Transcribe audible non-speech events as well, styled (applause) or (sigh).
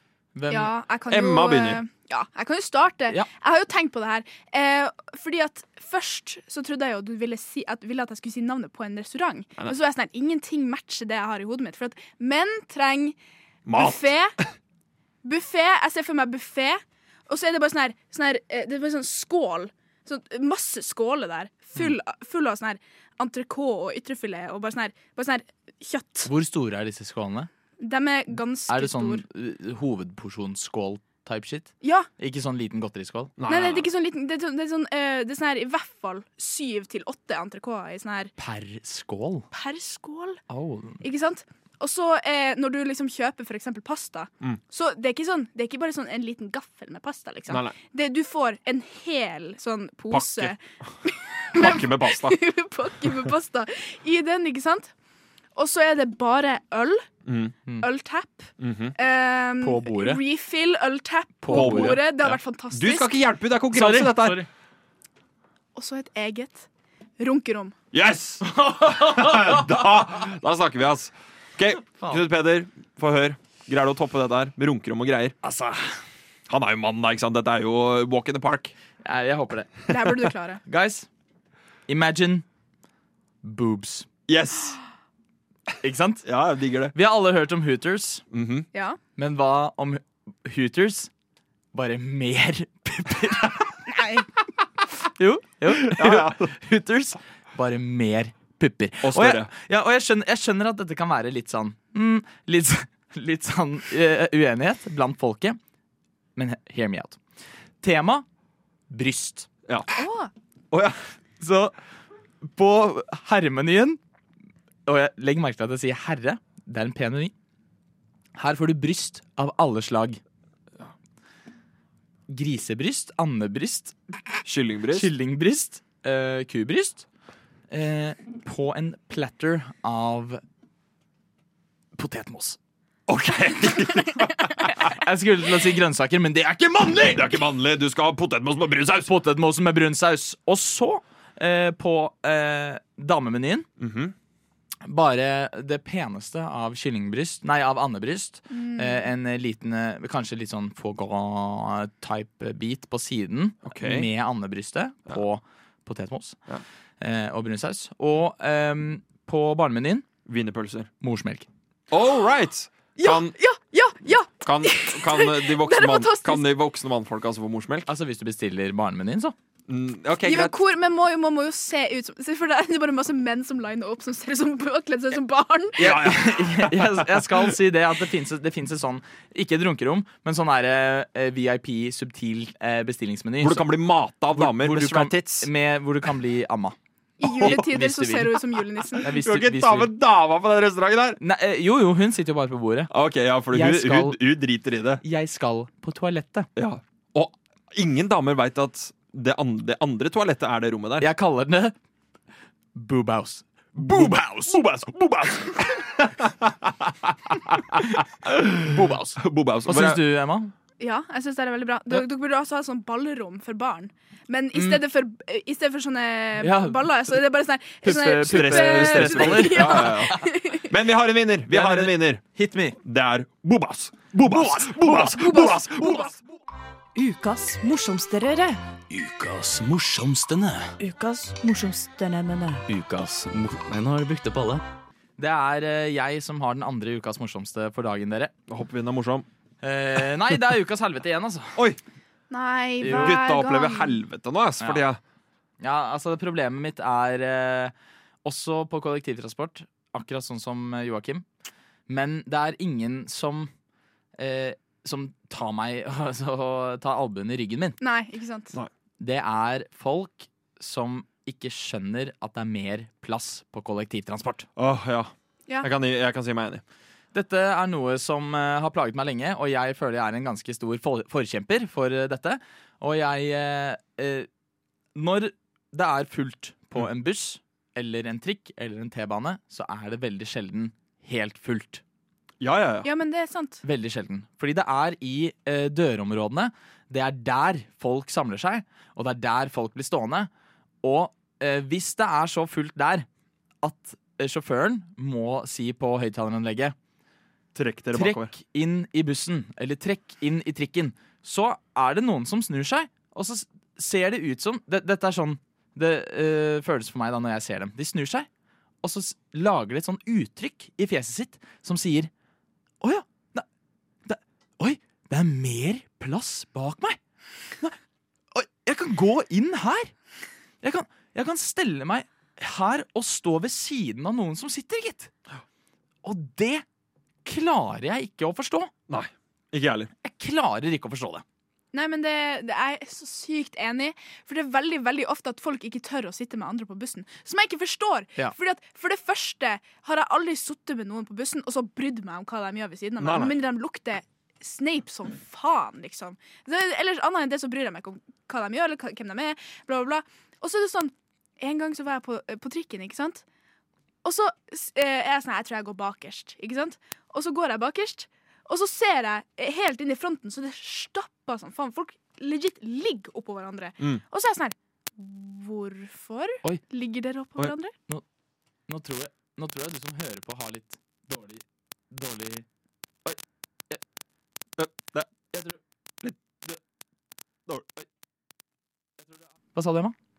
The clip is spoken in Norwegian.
Ja, jeg kan Emma jo, eh, begynner. Ja, jeg kan jo starte. Ja. Jeg har jo tenkt på det her. Eh, fordi at først så trodde jeg jo du ville, si, at, ville at jeg skulle si navnet på en restaurant. Men så var jeg sånn her, ingenting matcher det jeg har i hodet mitt. For at menn trenger Mat! buffé. Buffé. Jeg ser for meg buffé. Og så er det bare sånn her, sånn her eh, Det er bare sånn skål. Sånn, masse skåler der. Full, full av sånn her entrecôte og ytrefilet og bare sånn her, bare sånn her kjøtt. Hvor store er disse skålene? De er ganske Er det sånn store. eh, hovedporsjonsskål-type shit? Ja. Ikke sånn liten godteriskål? Nei, nei, det er ikke sånn liten. Det er, sånn- det er, sånn, eh, det er sånn her i hvert fall syv til åtte entrecôter i sånn her Per skål? per skål. Au. Ikke sant? Og så eh, når du liksom kjøper for eksempel pasta, så det er ikke sånn Det er ikke bare sånn en sånn. liten gaffel med pasta, liksom. Nei, nei. Det, du får en hel sånn pose. Pakke med pasta. pakke (laughs) med pasta i den, ikke sant? Og så er det bare øl. Mm. Øltap. Mhm. Um, På bordet. Refill, øltap på, På bordet. bordet, Det har ja. vært fantastisk. Du skal ikke hjelpe, det er konkurranse, dette her. sorry. Og så et eget runkerom. Yes! (laughs) da, da snakker vi, ass. Ok, Knut Peder, få høre. Greier du å toppe dette her med runkerom og greier? Altså, Han er jo mannen, da. ikke sant? Dette er jo walk in the park. jeg, jeg håper det. Det her burde du klare. Guys, imagine boobs. Yes! Ikke sant? Ja, jeg digger det. Vi har alle hørt om Hooters, Mhm. Ja. men hva om Hooters? Bare mer (laughs) pupper. Nei. Jo. jo, jo. Ja, ja. (laughs) Hooters, bare mer pupper. jeg, Og større. ja, og jeg, skjønner, jeg skjønner at dette kan være litt sånn mm, litt, s- litt sånn (laughs) eh, uenighet blant folket, men he- hear me out. Tema bryst. Å, Å, ja. Så på herremenyen Og jeg legg merke til at jeg sier herre. Det er en pen meny. Her får du bryst av alle slag. Grisebryst, andebryst, Kyllingbryst. kyllingbryst, eh, kubryst. eh, på en platter av potetmos. OK! (laughs) Jeg skulle til å si grønnsaker, men det er ikke mannlig! Det er ikke mannlig. Du skal ha potetmos med brun saus. Potetmosen med brun saus. Og så, eh, på eh, damemenyen, Mhm. bare det peneste av kyllingbryst, nei, av andebryst. Eh, en liten, eh, kanskje litt sånn foie-type bit på siden Ok. med andebrystet på potetmos Ja. eh, og brun saus. Og ehm, på barnemenyen Wienerpølser. morsmelk. All right! Kan, ja, ja, ja! kan, kan, de Det er voksne mann, fantastisk. kan de voksne mannfolka altså få morsmelk? Altså hvis du bestiller barnemenyen, så. (laughs) Mm, OK, Ja, men greit. hvor, men må jo, man må jo se ut som se, For (laughs) det er bare masse menn som liner opp, som ser ut som (laughs) kledd seg som barn. Ja, ja. jeg, jeg skal si det at det fins et, det finnes et sånn, ikke et runkerom, men sånn der, eh, VIP, subtil eh, bestillingsmeny. Hvor du så- kan bli mata av damer hvor med du svære kan- tits. Med, hvor du kan bli amma. I juletider Hvis du så ser hun ut som (laughs) julenissen. Nei, hvis Du kan hvis ikke ta med dama på den restauranten her! Nei, eh, jo, jo, hun sitter jo bare på bordet. Ok, ja, for hun, Jeg skal- hun, hun driter i det. Jeg skal på toalettet. Ja. Og ingen damer veit at det andre, det andre toalettet er det rommet der. Jeg kaller det Boobhouse. Boobhouse! Boobhouse! Boobhouse. Hva syns du, Emma? Ja, jeg synes det er veldig bra. Dere, dere burde også ha sånn ballrom for barn. Men i stedet for, i stedet for sånne Ja. baller, så er det bare sånn sånne, Puppe- sånne puppe- puppe- stressballer. Ja, ja, ja. Men vi har en vinner! Vi har en vinner. Hit me. Det er Boobhouse. Boobhouse! Boobhouse! Boobhouse! Boobhouse! Ukas morsomstørere. Ukas morsomstene. Ukas morsomstørere. Ukas mor- Men nå har du brukt opp alle. Det er eh, jeg som har den andre ukas morsomste for dagen, dere. Jeg Håper vi den er morsom. Eh, nei, det er ukas helvete igjen, altså. Oi! Nei, hver Gutta opplever gang. helvete nå, ass, for tida. Ja, altså Problemet mitt er eh, også på kollektivtransport, akkurat sånn som eh, Joakim. Men det er ingen som eh, Som tar meg (laughs) altså, Tar albuen i ryggen min. Nei, ikke sant. Det er folk som ikke skjønner at det er mer plass på kollektivtransport. Åh, ja. Ja. Jeg kan, jeg kan si meg enig. Dette er noe som eh, har plaget meg lenge, og jeg føler jeg er en ganske stor for forkjemper for eh, dette. Og jeg eh, eh, Når det er fullt på en buss eller en trikk eller en T-bane, så er det veldig sjelden helt fullt. Ja, ja, ja. Ja, men det er sant. Veldig sjelden. Fordi det er i eh, dørområdene. Det er der folk samler seg, og det er der folk blir stående. Og eh, hvis det er så fullt der at eh, sjåføren må si på høyttaleranlegget Trekk dere bakover. trekk inn i bussen, eller trekk inn i trikken, så er det noen som snur seg, og så s- ser det ut som det, Dette er sånn det øh, føles for meg da når jeg ser dem. De snur seg, og så s- lager de et sånn uttrykk i fjeset sitt som sier Å ja, det, det, oi, det er mer plass bak meg. Nei, oi, jeg kan gå inn her. Jeg kan, jeg kan stelle meg her og stå ved siden av noen som sitter, gitt. Og det klarer jeg ikke å forstå. Nei, ikke jeg heller. Jeg klarer ikke å forstå det. Nei, men det, det er jeg så sykt enig i. For det er veldig veldig ofte at folk ikke tør å sitte med andre på bussen. Som jeg ikke forstår. Ja. Fordi at, For det første har jeg aldri sittet med noen på bussen og så brydd meg om hva de gjør ved siden av Nei, meg. nei. Med mindre de lukter Snape som faen, liksom. Så, ellers annet enn det så bryr jeg meg ikke om hva de gjør, eller hva- hvem de er. Bla, bla, bla. Og så er det sånn En gang så var jeg på, på trikken, ikke sant. Og så s- eh, er jeg sånn Jeg tror jeg går bakerst, ikke sant. Og så går jeg bakerst, og så ser jeg eh, helt inn i fronten, så det stapper sånn. Faen, folk legit ligger oppå hverandre. Mm. Og så er jeg sånn her Hvorfor Oi. ligger dere oppå Oi. hverandre? Nå tror, jeg, nå tror jeg du som hører på, har litt dårlig Dårlig Oi. Jeg, Ø, det, jeg tror Litt dø- dårlig Oi. Jeg tror det er- Hva sa du, Emma?